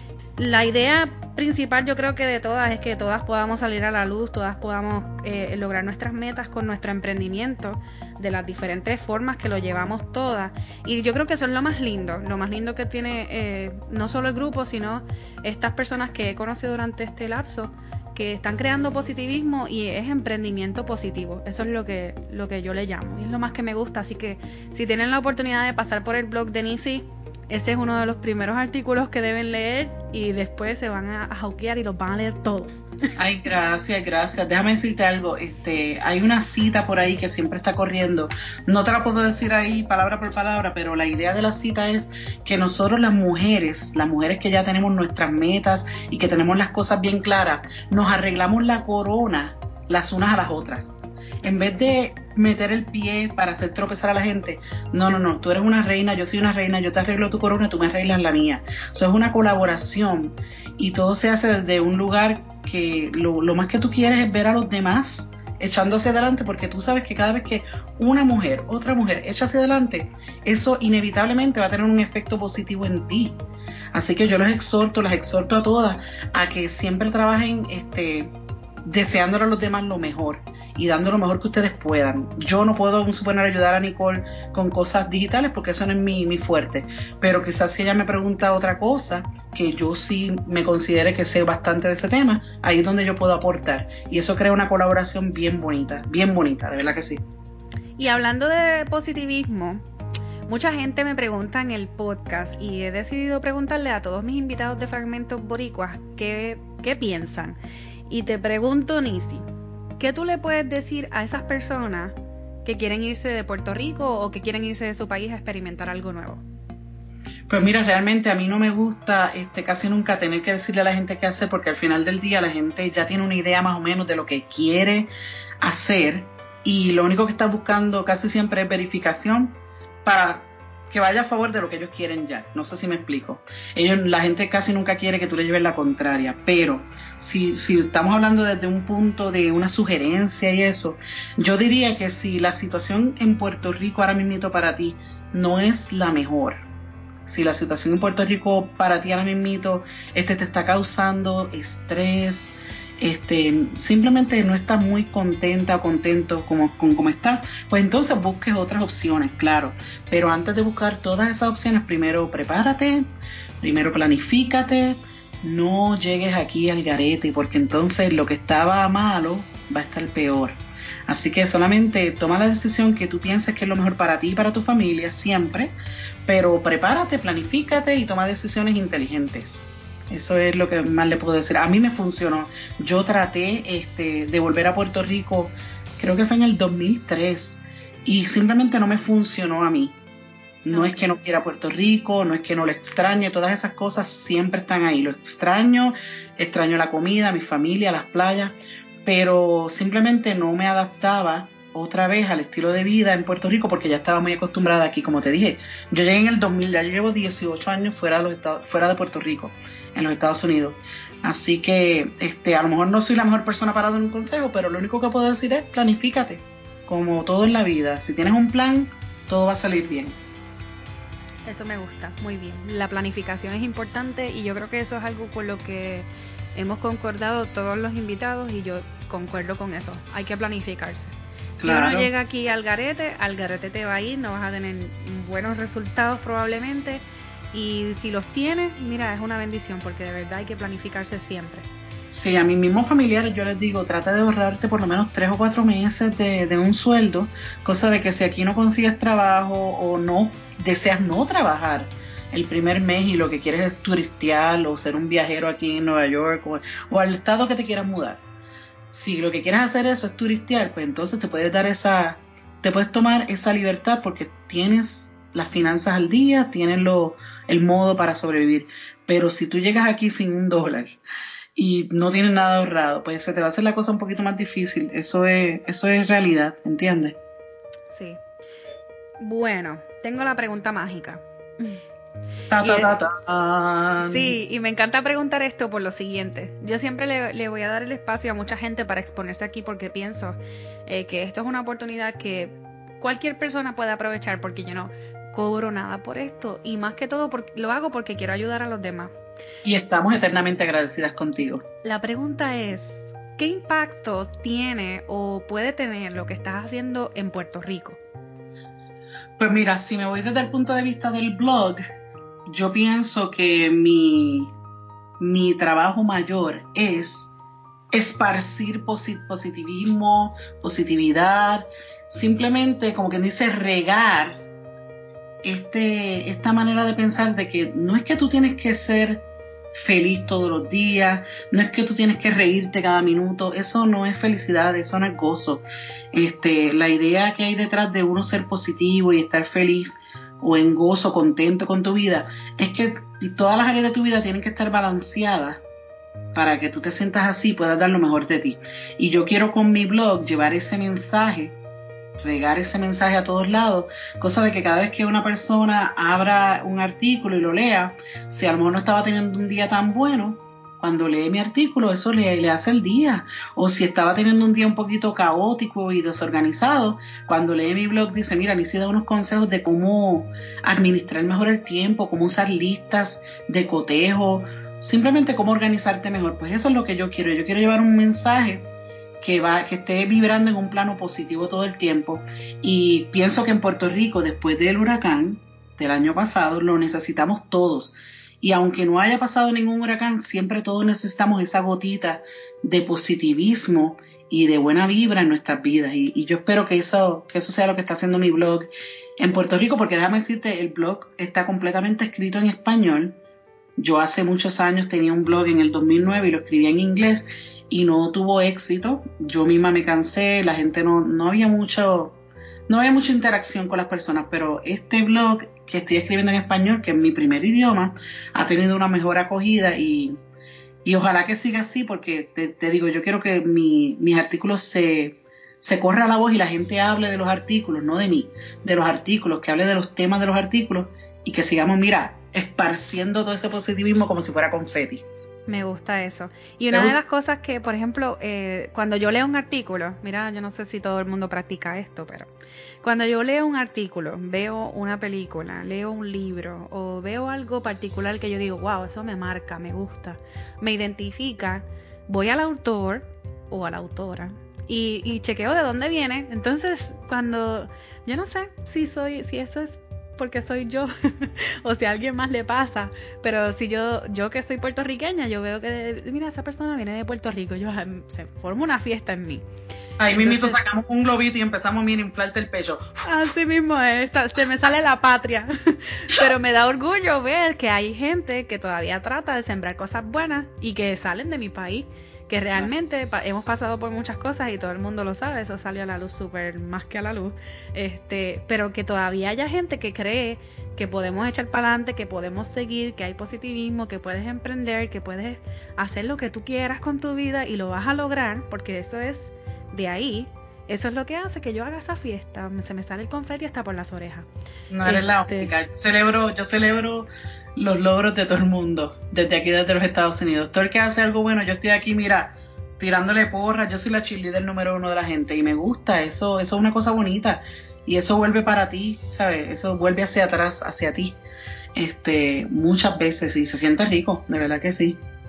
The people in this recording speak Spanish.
La idea principal yo creo que de todas es que todas podamos salir a la luz, todas podamos eh, lograr nuestras metas con nuestro emprendimiento de las diferentes formas que lo llevamos todas. Y yo creo que eso es lo más lindo, lo más lindo que tiene eh, no solo el grupo, sino estas personas que he conocido durante este lapso, que están creando positivismo y es emprendimiento positivo. Eso es lo que, lo que yo le llamo y es lo más que me gusta. Así que si tienen la oportunidad de pasar por el blog de Nisi, ese es uno de los primeros artículos que deben leer y después se van a, a y los van a leer todos. Ay, gracias, gracias. Déjame decirte algo. Este, hay una cita por ahí que siempre está corriendo. No te la puedo decir ahí palabra por palabra, pero la idea de la cita es que nosotros las mujeres, las mujeres que ya tenemos nuestras metas y que tenemos las cosas bien claras, nos arreglamos la corona las unas a las otras en vez de meter el pie para hacer tropezar a la gente, no, no, no, tú eres una reina, yo soy una reina, yo te arreglo tu corona, tú me arreglas la mía. Eso es una colaboración y todo se hace desde un lugar que lo, más que tú quieres es ver a los demás echando hacia adelante, porque tú sabes que cada vez que una mujer, otra mujer echa hacia adelante, eso inevitablemente va a tener un efecto positivo en ti. Así que yo los exhorto, las exhorto a todas a que siempre trabajen este, deseándole a los demás lo mejor y dando lo mejor que ustedes puedan. Yo no puedo suponer ayudar a Nicole con cosas digitales porque eso no es mi, mi fuerte, pero quizás si ella me pregunta otra cosa, que yo sí me considere que sé bastante de ese tema, ahí es donde yo puedo aportar. Y eso crea una colaboración bien bonita, bien bonita, de verdad que sí. Y hablando de positivismo, Mucha gente me pregunta en el podcast y he decidido preguntarle a todos mis invitados de Fragmentos Boricuas qué, qué piensan. Y te pregunto, Nisi, ¿qué tú le puedes decir a esas personas que quieren irse de Puerto Rico o que quieren irse de su país a experimentar algo nuevo? Pues mira, realmente a mí no me gusta este, casi nunca tener que decirle a la gente qué hacer porque al final del día la gente ya tiene una idea más o menos de lo que quiere hacer y lo único que está buscando casi siempre es verificación para que vaya a favor de lo que ellos quieren ya. No sé si me explico. Ellos, la gente casi nunca quiere que tú le lleves la contraria, pero si, si estamos hablando desde un punto de una sugerencia y eso, yo diría que si la situación en Puerto Rico ahora mismo para ti no es la mejor, si la situación en Puerto Rico para ti ahora mismo este, te está causando estrés, este, simplemente no estás muy contenta o contento como, con cómo estás, pues entonces busques otras opciones, claro. Pero antes de buscar todas esas opciones, primero prepárate, primero planifícate, no llegues aquí al garete, porque entonces lo que estaba malo va a estar peor. Así que solamente toma la decisión que tú pienses que es lo mejor para ti y para tu familia, siempre, pero prepárate, planifícate y toma decisiones inteligentes. Eso es lo que más le puedo decir. A mí me funcionó. Yo traté este, de volver a Puerto Rico, creo que fue en el 2003, y simplemente no me funcionó a mí. No es que no quiera Puerto Rico, no es que no lo extrañe, todas esas cosas siempre están ahí. Lo extraño, extraño la comida, mi familia, las playas, pero simplemente no me adaptaba otra vez al estilo de vida en Puerto Rico porque ya estaba muy acostumbrada aquí, como te dije. Yo llegué en el 2000, ya llevo 18 años fuera de, los Estados, fuera de Puerto Rico, en los Estados Unidos. Así que este, a lo mejor no soy la mejor persona para dar un consejo, pero lo único que puedo decir es planifícate, como todo en la vida. Si tienes un plan, todo va a salir bien. Eso me gusta, muy bien. La planificación es importante y yo creo que eso es algo con lo que hemos concordado todos los invitados y yo concuerdo con eso. Hay que planificarse. Si uno llega aquí al garete, al garete te va a ir, no vas a tener buenos resultados probablemente. Y si los tienes, mira, es una bendición porque de verdad hay que planificarse siempre. Sí, a mis mismos familiares yo les digo, trata de ahorrarte por lo menos tres o cuatro meses de, de un sueldo, cosa de que si aquí no consigues trabajo o no deseas no trabajar el primer mes y lo que quieres es turistear o ser un viajero aquí en Nueva York o, al estado que te quieras mudar. Si lo que quieres hacer eso es turistear, pues entonces te puedes dar esa, te puedes tomar esa libertad porque tienes las finanzas al día, tienes lo, el modo para sobrevivir. Pero si tú llegas aquí sin un dólar y no tienes nada ahorrado, pues se te va a hacer la cosa un poquito más difícil. Eso es, eso es realidad, ¿entiendes? Sí. Bueno, tengo la pregunta mágica. Sí, y me encanta preguntar esto por lo siguiente. Yo siempre le, voy a dar el espacio a mucha gente para exponerse aquí porque pienso eh, que esto es una oportunidad que cualquier persona puede aprovechar porque yo no cobro nada por esto y más que todo lo hago porque quiero ayudar a los demás. Y estamos eternamente agradecidas contigo. La pregunta es, ¿qué impacto tiene o puede tener lo que estás haciendo en Puerto Rico? Pues mira, si me voy desde el punto de vista del blog, yo pienso que mi, mi trabajo mayor es esparcir positivismo, positividad, simplemente como quien dice regar este, esta manera de pensar de que no es que tú tienes que ser feliz todos los días, no es que tú tienes que reírte cada minuto, eso no es felicidad, eso no es gozo. Este, la idea que hay detrás de uno ser positivo y estar feliz o en gozo, contento con tu vida, es que todas las áreas de tu vida tienen que estar balanceadas para que tú te sientas así y puedas dar lo mejor de ti. Y yo quiero con mi blog llevar ese mensaje regar ese mensaje a todos lados, cosa de que cada vez que una persona abra un artículo y lo lea, si a lo mejor no estaba teniendo un día tan bueno, cuando lee mi artículo, eso le, hace el día. O si estaba teniendo un día un poquito caótico y desorganizado, cuando lee mi blog dice, mira, ni da unos consejos de cómo administrar mejor el tiempo, cómo usar listas de cotejo, simplemente cómo organizarte mejor. Pues eso es lo que yo quiero. Yo quiero llevar un mensaje que, va, que esté vibrando en un plano positivo todo el tiempo. Y pienso que en Puerto Rico, después del huracán del año pasado, lo necesitamos todos. Y aunque no haya pasado ningún huracán, siempre todos necesitamos esa gotita de positivismo y de buena vibra en nuestras vidas. Y, yo espero que eso, que eso sea lo que está haciendo mi blog en Puerto Rico, porque déjame decirte, el blog está completamente escrito en español. Yo hace muchos años tenía un blog en el 2009 y lo escribía en inglés y no tuvo éxito. Yo misma me cansé, la gente no, no había mucho, no había mucha interacción con las personas, pero este blog que estoy escribiendo en español, que es mi primer idioma, ha tenido una mejor acogida y, y ojalá que siga así, porque te, digo, yo quiero que mi, mis artículos se, se corra la voz y la gente hable de los artículos, no de mí, de los artículos, que hable de los temas de los artículos y que sigamos, mira, esparciendo todo ese positivismo como si fuera confeti. Me gusta eso. Y una de las cosas que, por ejemplo, eh, cuando yo leo un artículo, mira, yo no sé si todo el mundo practica esto, pero cuando yo leo un artículo, veo una película, leo un libro o veo algo particular que yo digo, wow, eso me marca, me gusta, me identifica, voy al autor o a la autora y, y chequeo de dónde viene. Entonces, cuando yo no sé si soy, si eso es porque soy yo o si a alguien más le pasa, pero si yo yo que soy puertorriqueña, yo veo que mira, esa persona viene de Puerto Rico, yo se forma una fiesta en mí. Ahí mismo sacamos un globito y empezamos a inflarte el pecho. Así mismo es, se me sale la patria. Pero me da orgullo ver que hay gente que todavía trata de sembrar cosas buenas y que salen de mi país que realmente hemos pasado por muchas cosas y todo el mundo lo sabe, eso salió a la luz súper más que a la luz, este, pero que todavía haya gente que cree que podemos echar para adelante, que podemos seguir, que hay positivismo, que puedes emprender, que puedes hacer lo que tú quieras con tu vida y lo vas a lograr, porque eso es de ahí, eso es lo que hace que yo haga esa fiesta, se me sale el confeti hasta por las orejas. No eres la este única, yo celebro, yo celebro los logros de todo el mundo, desde aquí, desde los Estados Unidos. Todo el que hace algo bueno, yo estoy aquí, mira, tirándole porras, yo soy la cheerleader número uno de la gente y me gusta, eso, eso es una cosa bonita y eso vuelve para ti, ¿sabes? Eso vuelve hacia atrás, hacia ti, este, muchas veces y se siente rico, de verdad que sí.